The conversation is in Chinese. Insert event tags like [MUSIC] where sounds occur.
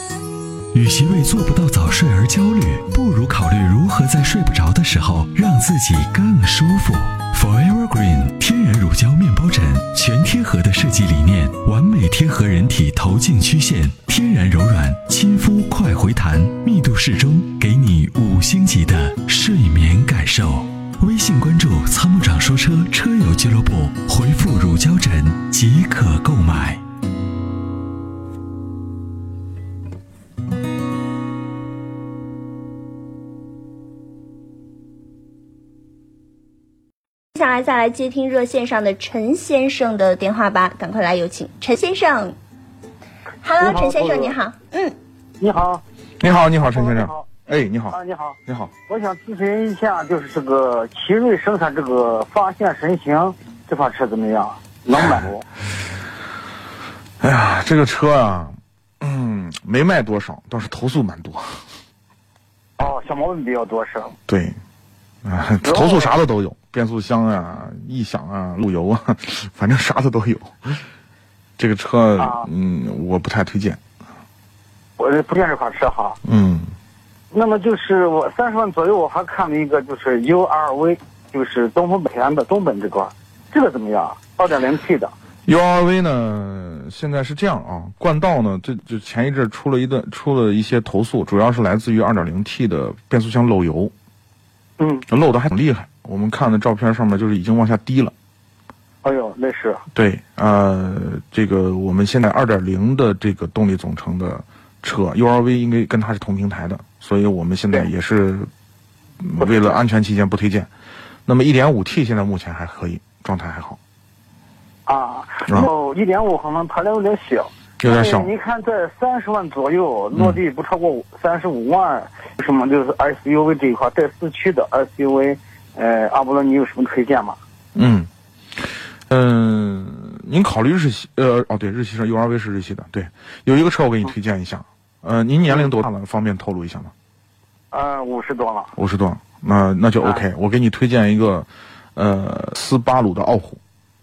与其为做不到早睡而焦虑，不如考虑如何在睡不着的时候让自己更舒服。Forever Green 天然乳胶面包枕，全贴合的设计理念，完美贴合人体头颈曲线，天然柔软，亲肤快回弹，密度适中，给你五星级的睡眠感受。微信关注“参谋长说车”车友俱乐部，回复“乳胶枕”即可购买。”。接下来再来接听热线上的陈先生的电话吧，赶快来有请陈先生。Hello，你好陈先郭生主你好，嗯，你好，你好，你好，陈先生你。好哎，你好啊，，你好，你好。我想咨询一下，就是这个奇瑞生产这个发现神行这款车怎么样？能买不？哎呀，这个车啊，嗯，没卖多少，倒是投诉蛮多。哦，小毛病比较多是吧？对，啊、哦投诉啥的都有，变速箱啊、异响啊、路由啊， [LAUGHS] 反正啥的都有。这个车啊，嗯，我不太推荐。我不见这款车哈。嗯，那么就是我三十万左右，我还看了一个就是 URV，就是东风本田的东本这款，这个怎么样？二点零 T 的。 U R V 呢，现在是这样啊，冠道呢，这就前一阵出了一段出了一些投诉，主要是来自于 2.0T 的变速箱漏油，嗯，漏的还挺厉害。我们看的照片上面就是已经往下滴了。哎呦，那是对，呃，这个我们现在2.0的这个动力总成的车 URV 应该跟它是同平台的，所以我们现在对也是嗯不推为荐了安全起见不推荐。那么 1.5T 现在目前还可以，状态还好，啊。然后一点五可能排量有点小，有点嗯小哎。你看，在三十万左右，落地不超过三十五万，有什么就是 SUV 这一块，带四驱的 SUV，呃，阿波罗你有什么推荐吗？嗯，嗯，您考虑日系？呃，哦，对，日系车 URV 是日系的，对，有一个车我给你推荐一下。呃，您年龄多大了？方便透露一下吗？呃，五十多了。五十多，那那就 OK。我给你推荐一个，呃，斯巴鲁的傲虎。